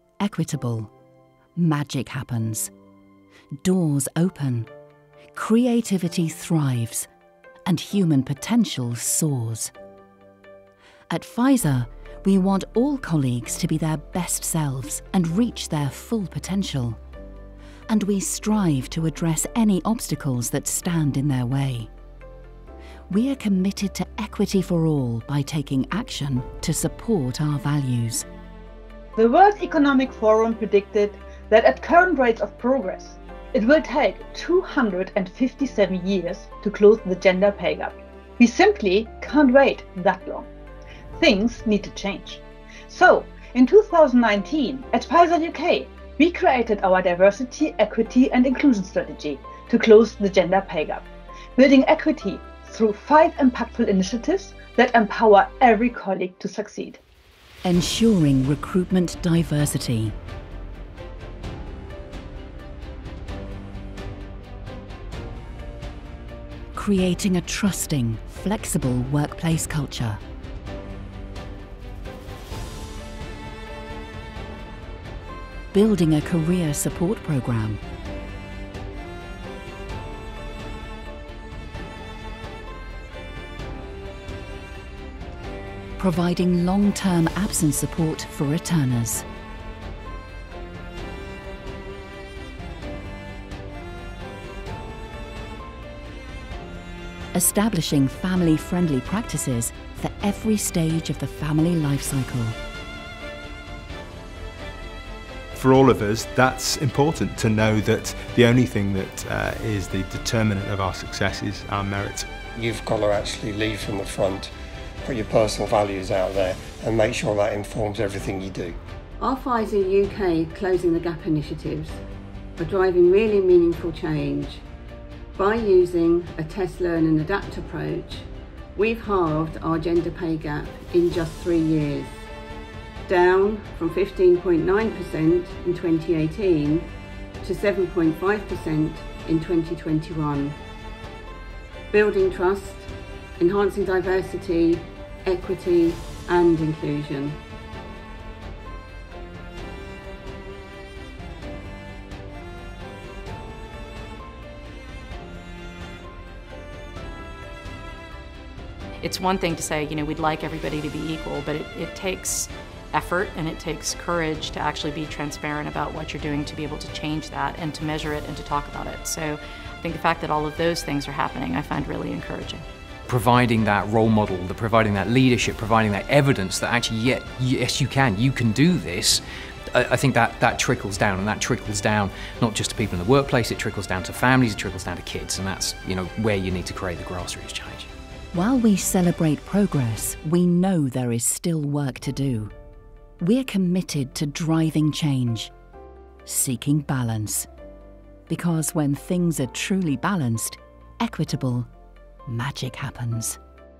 equitable, magic happens. Doors open, creativity thrives, and human potential soars. At Pfizer, we want all colleagues to be their best selves and reach their full potential. And we strive to address any obstacles that stand in their way. We are committed to equity for all by taking action to support our values. The World Economic Forum predicted that at current rates of progress, it will take 257 years to close the gender pay gap. We simply can't wait that long. Things need to change. So, in 2019, at Pfizer UK, we created our diversity, equity, and inclusion strategy to close the gender pay gap, building equity through five impactful initiatives that empower every colleague to succeed. Ensuring recruitment diversity. Creating a trusting, flexible workplace culture. Building a career support program. Providing long-term absence support for returners. Establishing family-friendly practices for every stage of the family life cycle. For all of us, that's important to know that the only thing that uh, is the determinant of our success is our merit. You've got to actually lead from the front put your personal values out there and make sure that informs everything you do. Our Pfizer UK Closing the Gap initiatives are driving really meaningful change. By using a test, learn and adapt approach, we've halved our gender pay gap in just three years, down from 15.9% in 2018 to 7.5% in 2021. Building trust, enhancing diversity equity and inclusion. It's one thing to say, you know, we'd like everybody to be equal, but it, it takes effort and it takes courage to actually be transparent about what you're doing to be able to change that and to measure it and to talk about it. So I think the fact that all of those things are happening, I find really encouraging providing that role model, the providing that leadership, providing that evidence that actually, yeah, yes, you can, you can do this. I, think that that trickles down, and that trickles down not just to people in the workplace. It trickles down to families. It trickles down to kids, and that's you know where you need to create the grassroots change. While we celebrate progress, we know there is still work to do. We're committed to driving change, seeking balance. Because when things are truly balanced, equitable, magic happens